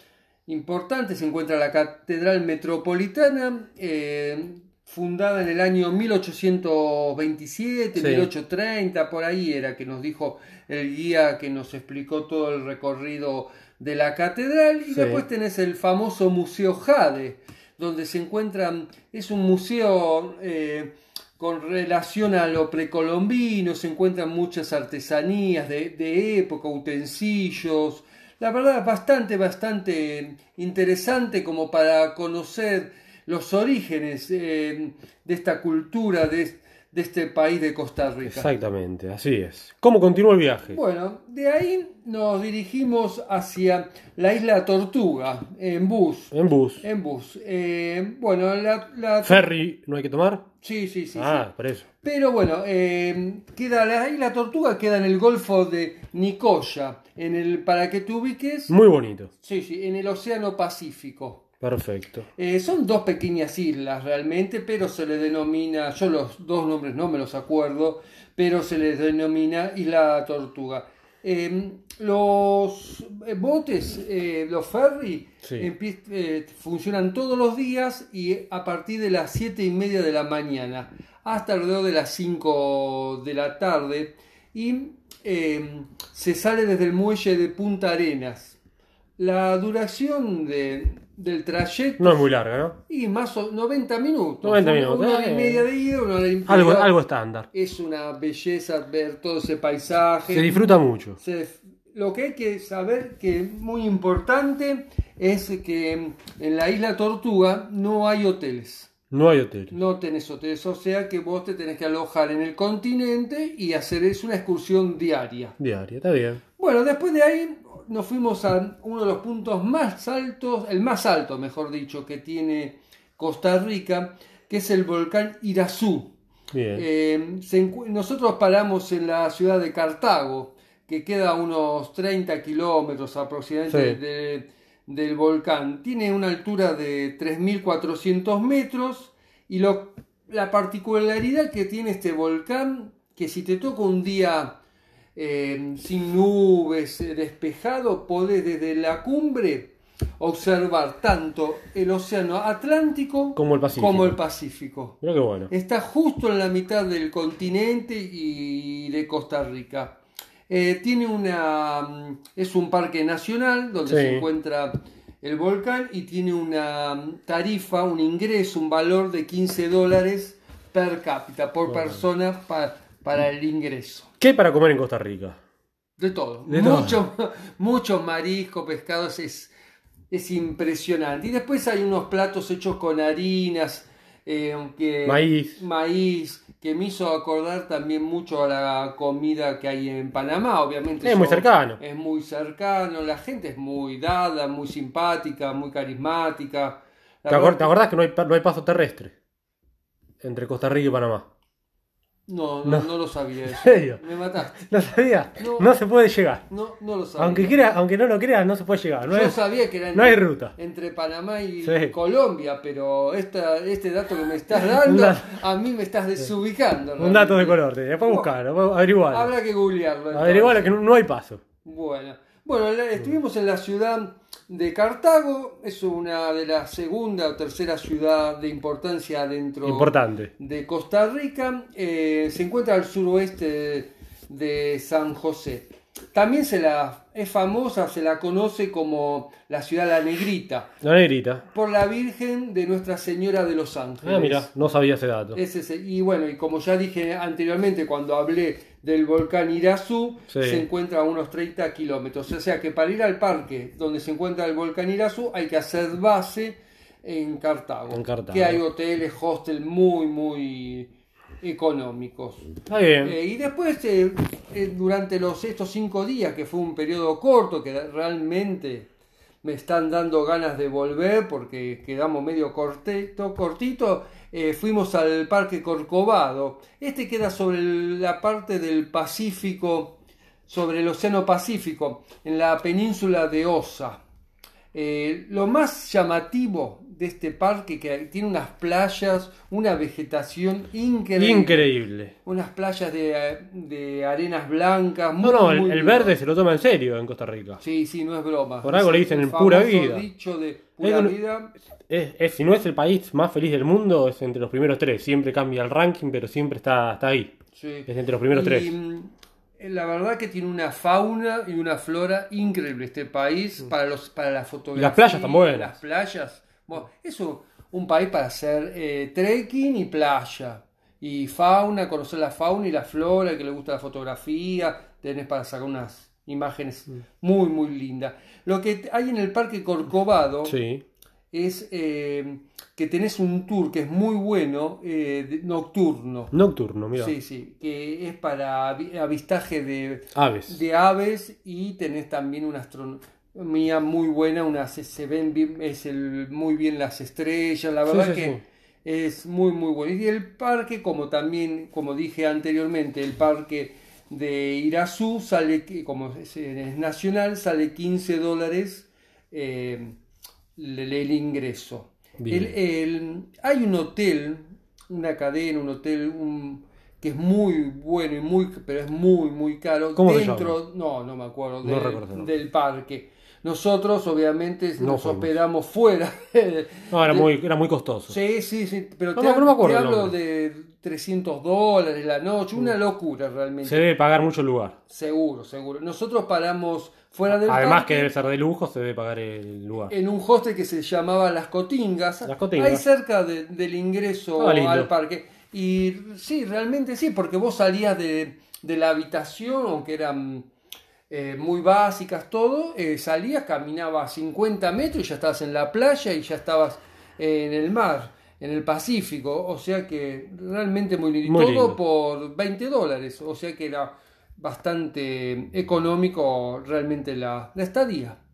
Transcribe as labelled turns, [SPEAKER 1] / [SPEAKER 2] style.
[SPEAKER 1] importante, se encuentra la Catedral Metropolitana, eh, fundada en el año 1827,
[SPEAKER 2] Sí.
[SPEAKER 1] 1830, por ahí era que nos dijo el guía que nos explicó todo el recorrido de la catedral. Y
[SPEAKER 2] Sí.
[SPEAKER 1] después tenés el famoso Museo Jade, donde se encuentran, es un museo eh, con relación a lo precolombino, se encuentran muchas artesanías de, de época, utensilios. La verdad, bastante, bastante interesante como para conocer los orígenes eh, de esta cultura, de, de este país de Costa Rica.
[SPEAKER 2] Exactamente, así es. ¿Cómo continúa el viaje?
[SPEAKER 1] Bueno, de ahí nos dirigimos hacia la isla Tortuga, en bus.
[SPEAKER 2] En bus.
[SPEAKER 1] En bus. Eh, bueno, la... la-
[SPEAKER 2] Ferry, ¿no hay que tomar?
[SPEAKER 1] Sí, sí, sí.
[SPEAKER 2] ah,
[SPEAKER 1] sí.
[SPEAKER 2] por eso.
[SPEAKER 1] Pero bueno, eh, queda la isla Tortuga queda en el Golfo de Nicoya, en el para que te ubiques,
[SPEAKER 2] Muy bonito.
[SPEAKER 1] sí, sí, en el Océano Pacífico.
[SPEAKER 2] Perfecto.
[SPEAKER 1] Eh, son dos pequeñas islas realmente, pero se les denomina, yo los dos nombres no me los acuerdo, pero se les denomina Isla Tortuga. Eh, los eh, botes, eh, los ferry,
[SPEAKER 2] Sí.
[SPEAKER 1] empie- eh, funcionan todos los días y a partir de las 7 y media de la mañana hasta alrededor de las 5 de la tarde y eh, se sale desde el muelle de Punta Arenas. La duración de- del trayecto
[SPEAKER 2] No es muy larga, ¿no?
[SPEAKER 1] y más o 90 minutos.
[SPEAKER 2] 90
[SPEAKER 1] Una-
[SPEAKER 2] minutos,
[SPEAKER 1] Una hora y
[SPEAKER 2] eh.
[SPEAKER 1] media de ida, una hora y media.
[SPEAKER 2] Algo, algo estándar.
[SPEAKER 1] Es una belleza ver todo ese paisaje.
[SPEAKER 2] Se disfruta mucho.
[SPEAKER 1] Se f- lo que hay que saber que es muy importante es que en la isla Tortuga no hay hoteles.
[SPEAKER 2] No hay hotel.
[SPEAKER 1] No tenés hoteles, o sea que vos te tenés que alojar en el continente y hacer es una excursión diaria.
[SPEAKER 2] Diaria, está bien.
[SPEAKER 1] Bueno, después de ahí nos fuimos a uno de los puntos más altos, el más alto, mejor dicho, que tiene Costa Rica, que es el volcán Irazú.
[SPEAKER 2] Bien.
[SPEAKER 1] Eh, se encu- nosotros paramos en la ciudad de Cartago, que queda a unos 30 kilómetros aproximadamente
[SPEAKER 2] Sí.
[SPEAKER 1] de- del volcán. Tiene una altura de 3.400 metros y lo- la particularidad que tiene este volcán, que si te toca un día eh, sin nubes, eh, despejado, podés desde la cumbre observar tanto el océano Atlántico
[SPEAKER 2] Como el Pacífico.
[SPEAKER 1] como el Pacífico.
[SPEAKER 2] Mira qué bueno.
[SPEAKER 1] Está justo en la mitad del continente y de Costa Rica. Eh, tiene una mm, es un parque nacional donde
[SPEAKER 2] Sí.
[SPEAKER 1] se encuentra el volcán y tiene una mm, tarifa, un ingreso, un valor de 15 dólares per cápita, por persona pa- para el ingreso.
[SPEAKER 2] ¿Qué hay para comer en Costa Rica?
[SPEAKER 1] De todo.
[SPEAKER 2] De todo.
[SPEAKER 1] mucho, mucho marisco, pescados, es, es impresionante. Y después hay unos platos hechos con harinas, eh, que,
[SPEAKER 2] Maíz.
[SPEAKER 1] maíz, que me hizo acordar también mucho a la comida que hay en Panamá, obviamente.
[SPEAKER 2] Es muy
[SPEAKER 1] son-
[SPEAKER 2] cercano.
[SPEAKER 1] Es muy cercano, la gente es muy dada, muy simpática, muy carismática. La
[SPEAKER 2] ¿Te, acor-
[SPEAKER 1] verdad
[SPEAKER 2] te acordás que no hay, pa- no hay paso terrestre? Entre Costa Rica y Panamá.
[SPEAKER 1] No, no,
[SPEAKER 2] No.
[SPEAKER 1] no lo sabía eso.
[SPEAKER 2] serio?
[SPEAKER 1] Me mataste.
[SPEAKER 2] No sabía.
[SPEAKER 1] No.
[SPEAKER 2] No, se puede llegar.
[SPEAKER 1] No, no lo sabía.
[SPEAKER 2] Aunque, quiera, aunque no lo creas, no se puede llegar. No
[SPEAKER 1] Yo
[SPEAKER 2] es-
[SPEAKER 1] sabía que era
[SPEAKER 2] no hay ruta.
[SPEAKER 1] entre Panamá y
[SPEAKER 2] Sí.
[SPEAKER 1] Colombia, pero esta, este dato que me estás dando,
[SPEAKER 2] dato.
[SPEAKER 1] a mí me estás desubicando.
[SPEAKER 2] un dato de
[SPEAKER 1] realmente.
[SPEAKER 2] color. te- Después buscarlo, averiguarlo.
[SPEAKER 1] Habrá que googlearlo. entonces.
[SPEAKER 2] Averiguarlo que no, no hay paso.
[SPEAKER 1] Bueno, bueno, la- estuvimos en la ciudad de Cartago, es una de las segunda o tercera ciudad de importancia dentro
[SPEAKER 2] Importante.
[SPEAKER 1] de Costa Rica, eh, se encuentra al suroeste de, de San José. También se la es famosa, se la conoce como la ciudad La Negrita
[SPEAKER 2] La negrita.
[SPEAKER 1] por la Virgen de Nuestra Señora de los Ángeles.
[SPEAKER 2] Ah, mira, no sabía ese dato.
[SPEAKER 1] Ese es el- y bueno, y como ya dije anteriormente cuando hablé del volcán Irazú,
[SPEAKER 2] Sí.
[SPEAKER 1] se encuentra a unos 30 kilómetros. O sea que para ir al parque donde se encuentra el volcán Irazú hay que hacer base en Cartago.
[SPEAKER 2] En Cartago.
[SPEAKER 1] Que hay hoteles, hostels muy, muy económicos.
[SPEAKER 2] Está bien.
[SPEAKER 1] Eh, y después, eh, eh, durante los, estos cinco días, que fue un periodo corto, que realmente me están dando ganas de volver porque quedamos medio cortito, cortito eh, fuimos al Parque Corcovado. Este queda sobre el- la parte del Pacífico, sobre el Océano Pacífico, en la península de Osa. Eh, lo más llamativo de este parque, que tiene unas playas, una vegetación increíble
[SPEAKER 2] Increíble.
[SPEAKER 1] unas playas de, eh, de arenas blancas.
[SPEAKER 2] No, no, el,
[SPEAKER 1] muy
[SPEAKER 2] el
[SPEAKER 1] bien.
[SPEAKER 2] verde se lo toma en serio en Costa Rica.
[SPEAKER 1] Sí, sí, no es broma.
[SPEAKER 2] Por algo le dicen
[SPEAKER 1] el
[SPEAKER 2] en pura
[SPEAKER 1] famoso
[SPEAKER 2] vida.
[SPEAKER 1] dicho de pura
[SPEAKER 2] un-
[SPEAKER 1] vida.
[SPEAKER 2] Es, es- si no es el país más feliz del mundo, es entre los primeros tres. Siempre cambia el ranking, pero siempre está, está ahí.
[SPEAKER 1] Sí.
[SPEAKER 2] Es entre los primeros
[SPEAKER 1] Y,
[SPEAKER 2] tres.
[SPEAKER 1] mm, La verdad que tiene una fauna y una flora increíble este país para los para la fotografía.
[SPEAKER 2] las playas están buenas.
[SPEAKER 1] Las playas. Bueno, es un, un país para hacer eh, trekking y playa. Y fauna, conocer la fauna y la flora, el que le gusta la fotografía, tenés para sacar unas imágenes muy, muy lindas. Lo que hay en el Parque Corcovado,
[SPEAKER 2] Sí.
[SPEAKER 1] es eh, que tenés un tour que es muy bueno, eh, de- nocturno.
[SPEAKER 2] Nocturno, mira.
[SPEAKER 1] Sí, sí, que es para avi- avistaje de,
[SPEAKER 2] Aves.
[SPEAKER 1] de aves y tenés también una astronomía muy buena, una, se, se ven bien, es el- muy bien las estrellas, la
[SPEAKER 2] Sí,
[SPEAKER 1] verdad
[SPEAKER 2] sí,
[SPEAKER 1] que
[SPEAKER 2] sí.
[SPEAKER 1] es muy muy bueno. Y el parque, como también, como dije anteriormente, el parque de Irazú sale, que- como es, es nacional, sale 15 dólares eh, el, el ingreso.
[SPEAKER 2] Bien.
[SPEAKER 1] El- el- hay un hotel, una cadena, un hotel un- que es muy bueno y muy, pero es muy muy caro.
[SPEAKER 2] ¿Cómo se
[SPEAKER 1] dentro, no, no me acuerdo
[SPEAKER 2] No
[SPEAKER 1] de-
[SPEAKER 2] recuerdo el nombre.
[SPEAKER 1] del parque. Nosotros obviamente
[SPEAKER 2] No
[SPEAKER 1] nos
[SPEAKER 2] fuimos.
[SPEAKER 1] hospedamos fuera. de-
[SPEAKER 2] No, era
[SPEAKER 1] de-
[SPEAKER 2] muy, era muy costoso.
[SPEAKER 1] Sí, sí, sí, pero
[SPEAKER 2] No
[SPEAKER 1] te,
[SPEAKER 2] me- no me acuerdo
[SPEAKER 1] te
[SPEAKER 2] el
[SPEAKER 1] hablo
[SPEAKER 2] nombre.
[SPEAKER 1] de 300 dólares la noche, una locura realmente.
[SPEAKER 2] Se debe pagar mucho el lugar.
[SPEAKER 1] Seguro, seguro. Nosotros paramos fuera del
[SPEAKER 2] Además que
[SPEAKER 1] parque Eh.
[SPEAKER 2] debe ser de lujo, se debe pagar el lugar.
[SPEAKER 1] en un hostel que se llamaba Las Cotingas,
[SPEAKER 2] Las Cotingas.
[SPEAKER 1] ahí cerca de- del ingreso
[SPEAKER 2] Estaba lindo.
[SPEAKER 1] al parque. Y sí, realmente sí, porque vos salías de, de la habitación, aunque eran eh, muy básicas, todo, eh, salías, caminabas 50 metros y ya estabas en la playa y ya estabas eh, en el mar, en el Pacífico, o sea que realmente muy lindo. Y
[SPEAKER 2] Muy
[SPEAKER 1] todo
[SPEAKER 2] lindo.
[SPEAKER 1] por 20 dólares, o sea que era bastante económico realmente la, la estadía.